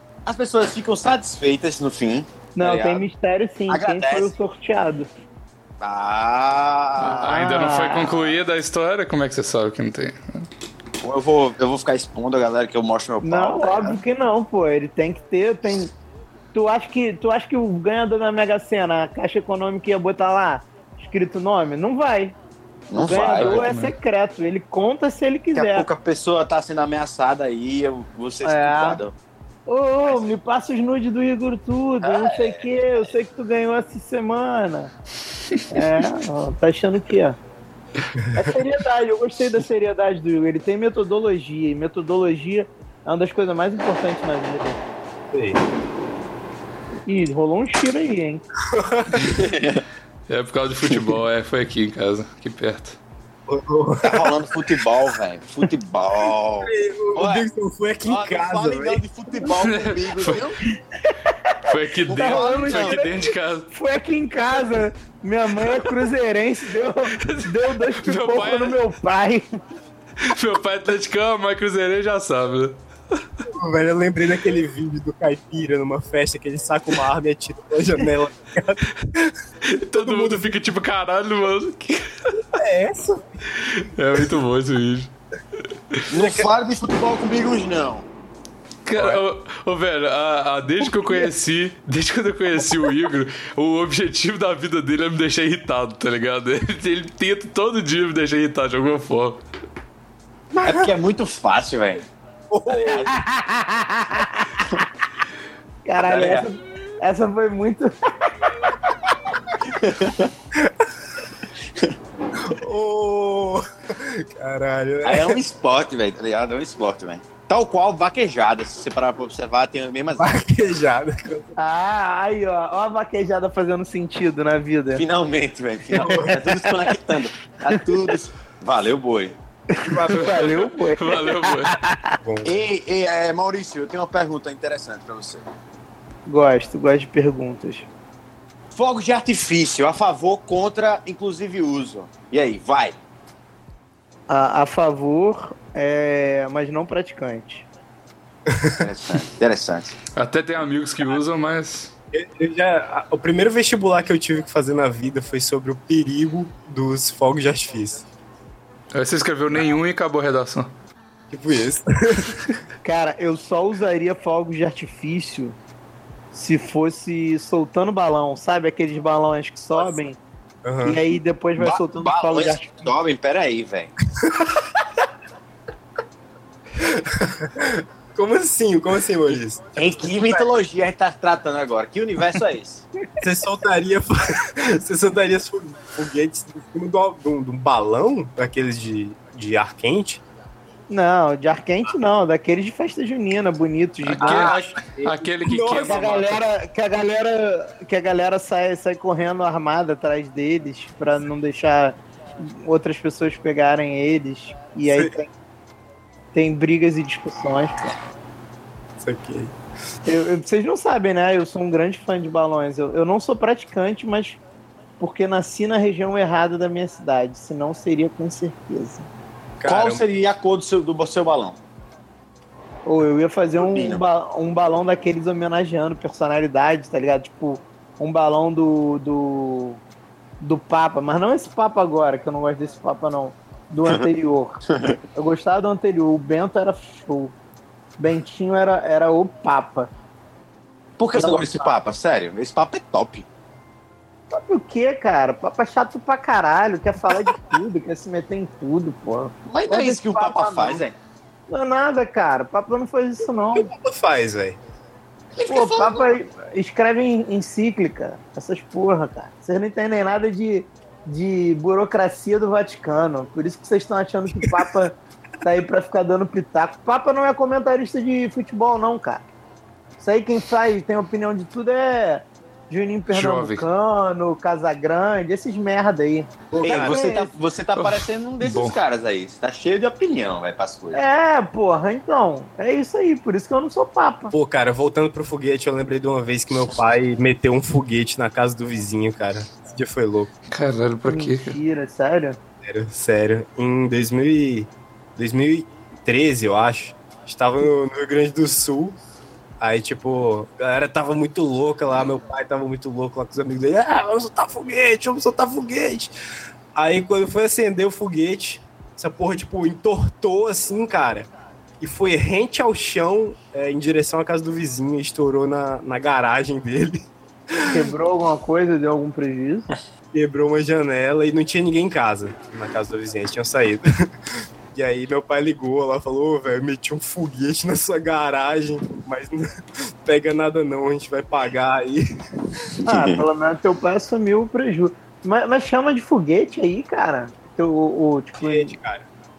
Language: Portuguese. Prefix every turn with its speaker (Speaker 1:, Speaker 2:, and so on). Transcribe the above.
Speaker 1: As pessoas ficam satisfeitas no fim.
Speaker 2: Não,
Speaker 1: Tá
Speaker 2: tem
Speaker 1: ligado?
Speaker 2: mistério sim. Quem
Speaker 1: Agradece.
Speaker 2: foi o sorteado?
Speaker 1: Ah,
Speaker 3: Ainda não foi concluída a história? Como é que você sabe que não tem?
Speaker 1: eu vou, eu vou ficar expondo a galera que eu mostro meu pau.
Speaker 2: Não,
Speaker 1: tá ligado?
Speaker 2: óbvio que não, pô. Ele tem que ter, tem. Tu acha que, tu acha que o ganhador da Mega Sena, a Caixa Econômica ia botar lá escrito nome? Não vai.
Speaker 1: Não
Speaker 2: o ganhador
Speaker 1: vai.
Speaker 2: é secreto. Ele conta se ele
Speaker 1: Daqui a
Speaker 2: quiser.
Speaker 1: pouco a pessoa tá sendo ameaçada aí, eu vou ser
Speaker 2: É.
Speaker 1: escutado.
Speaker 2: Ô, ô, me passa os nudes do Igor tudo, eu não sei o que, eu sei que tu ganhou essa semana. É, ó, tá achando que, ó. É seriedade, eu gostei da seriedade do Igor. Ele tem metodologia, e metodologia é uma das coisas mais importantes na vida.
Speaker 4: Sei.
Speaker 2: Ih, rolou um tiro aí, hein?
Speaker 3: É por causa de futebol, é, foi aqui em casa, aqui perto.
Speaker 1: Tá rolando futebol, velho. Futebol.
Speaker 4: O
Speaker 1: Ué,
Speaker 4: Dixon foi aqui
Speaker 1: ó,
Speaker 4: em
Speaker 1: não
Speaker 4: casa,
Speaker 1: fale não
Speaker 4: velho.
Speaker 1: de futebol comigo, viu?
Speaker 3: Foi aqui dentro,
Speaker 1: rolando,
Speaker 3: foi
Speaker 1: não.
Speaker 3: aqui dentro de casa.
Speaker 2: Foi aqui em casa, minha mãe é cruzeirense, deu, deu dois
Speaker 3: Meu pai
Speaker 2: pipocos
Speaker 1: é-
Speaker 3: era-
Speaker 2: no meu pai.
Speaker 3: Meu pai é atleticano, mas cruzeirense já sabe, né?
Speaker 4: Velho, eu lembrei daquele vídeo do Caipira numa festa que ele saca uma arma e atira pela janela.
Speaker 3: Todo, mundo, fica tipo, caralho, mano. que-
Speaker 4: É essa?
Speaker 3: É muito bom esse vídeo.
Speaker 1: Não fale de futebol comigo, não.
Speaker 3: Cara, ô, ô, velho, a- a- desde que eu conheci, desde quando eu conheci o Igor, o objetivo da vida dele é me deixar irritado, tá ligado? Ele, ele tenta todo dia me deixar irritado de alguma forma.
Speaker 1: É porque é muito fácil, velho.
Speaker 2: Caralho,
Speaker 1: É.
Speaker 2: essa, essa foi muito.
Speaker 4: Ô, Caralho.
Speaker 1: é Aí é um esporte, velho, tá ligado? É um esporte, velho. Tal qual vaquejada, se você parar pra observar, tem as mesmas.
Speaker 4: Vaquejada.
Speaker 2: Ah, aí, ó. Ó a vaquejada fazendo sentido na vida.
Speaker 1: Finalmente, velho. Finalmente. Tá tudo se conectando. Tá tudo. se- Valeu, boi.
Speaker 2: Valeu, pô.
Speaker 3: Valeu, mano.
Speaker 1: Ei, ei, é, Maurício, eu tenho uma pergunta interessante pra você.
Speaker 2: Gosto, gosto de perguntas.
Speaker 1: Fogos de artifício, a favor, contra, inclusive uso. E aí, vai.
Speaker 2: A, a favor, é, mas não praticante.
Speaker 1: Interessante, interessante.
Speaker 3: Até tem amigos que usam, mas.
Speaker 4: Eu- eu já- a- o primeiro vestibular que eu tive que fazer na vida foi sobre o perigo dos fogos de artifício.
Speaker 3: Aí você escreveu nenhum e acabou a redação.
Speaker 4: Tipo isso.
Speaker 2: Cara, eu só usaria fogos de artifício se fosse soltando balão, sabe? Aqueles balões que sobem
Speaker 4: Aham.
Speaker 2: e aí depois vai
Speaker 1: Ba-
Speaker 2: soltando
Speaker 1: balões
Speaker 2: fogos de
Speaker 1: que
Speaker 2: artifício.
Speaker 1: sobem, peraí, velho.
Speaker 4: Como assim? Como assim, Maurício?
Speaker 1: Em que mitologia a gente tá tratando agora? Que universo é esse?
Speaker 4: Você soltaria, você soltaria fo- foguetes em cima de um- de um, de um balão, daqueles de, de ar quente?
Speaker 2: Não, de ar quente não, daqueles de festa junina, bonitos, de
Speaker 3: Aquele, aquele que
Speaker 4: Nossa,
Speaker 2: que
Speaker 3: quebra
Speaker 2: a
Speaker 3: a mata.
Speaker 2: galera, que a galera, que a galera sai, sai correndo armada atrás deles pra não deixar outras pessoas pegarem eles. E aí
Speaker 4: Sim.
Speaker 2: tem, tem brigas e discussões. pô.
Speaker 4: Isso aqui.
Speaker 2: Eu- eu- vocês não sabem, né? Eu sou um grande fã de balões. Eu, eu não sou praticante, mas porque nasci na região errada da minha cidade. Senão seria com certeza.
Speaker 4: Cara,
Speaker 1: Qual seria a cor do seu, do seu balão?
Speaker 2: Ou eu ia fazer um,
Speaker 1: Combina.
Speaker 2: ba- um balão daqueles homenageando personalidade, tá ligado? Tipo, um balão do, do. do Papa, mas não esse Papa agora, que eu não gosto desse Papa, não. Do anterior. eu gostava do anterior, o Bento era show. Bentinho era, era o Papa.
Speaker 1: Por que você
Speaker 2: Não,
Speaker 1: gosta desse papa? Sério, esse papa é top.
Speaker 2: Papa o quê, cara? Papa é chato pra caralho, quer falar de tudo, quer se meter em tudo, pô.
Speaker 1: Mas não é
Speaker 2: Olha
Speaker 1: isso que o
Speaker 2: esse
Speaker 1: papa
Speaker 2: papa,
Speaker 1: faz, é?
Speaker 2: Não é nada, cara. O Papa não faz isso, não.
Speaker 4: o que o Papa faz, velho?
Speaker 2: Pô, o Papa escreve em encíclica, essas porra, cara. Vocês não entendem nada de, de burocracia do Vaticano. Por isso que vocês estão achando que o Papa tá aí pra ficar dando pitaco. O Papa não é comentarista de futebol, não, cara. Isso aí quem faz, tem opinião de tudo é Juninho
Speaker 3: Jovem.
Speaker 2: Pernambucano, Casagrande, esses merda aí.
Speaker 1: Ei,
Speaker 2: cara,
Speaker 1: você,
Speaker 2: é
Speaker 1: tá, você tá parecendo um desses
Speaker 3: Bom.
Speaker 1: caras aí. Você tá cheio de opinião, vai pras coisas.
Speaker 2: É, porra, então. É isso aí, por isso que eu não sou Papa.
Speaker 4: Pô, cara, voltando pro foguete, eu lembrei de uma vez que meu pai meteu um foguete na casa do vizinho, cara. Esse dia foi louco.
Speaker 3: Caralho, pra quê? cara?
Speaker 2: Mentira, sério.
Speaker 4: Sério, sério. Em 2000 e- 2013, eu acho. Estava no, no Rio Grande do Sul. Aí, tipo, a galera tava muito louca lá. Meu pai tava muito louco lá com os amigos dele. Ah, vamos soltar foguete, vamos soltar foguete. Aí, quando foi acender o foguete, essa porra, tipo, entortou assim, cara. E foi rente ao chão, é, em direção à casa do vizinho. Estourou na, na garagem dele.
Speaker 2: Quebrou alguma coisa, deu algum prejuízo?
Speaker 4: quebrou uma janela e não tinha ninguém em casa, na casa do vizinho, eles tinham saído. E aí meu pai ligou lá, falou, "Ô, velho, meti um foguete na sua garagem, mas não pega nada não, a gente vai pagar aí.
Speaker 2: Ah, pelo menos teu pai assumiu o prejuízo. Mas, mas chama de foguete aí, cara. Teu- o, o, tipo,
Speaker 4: Foguete, cara.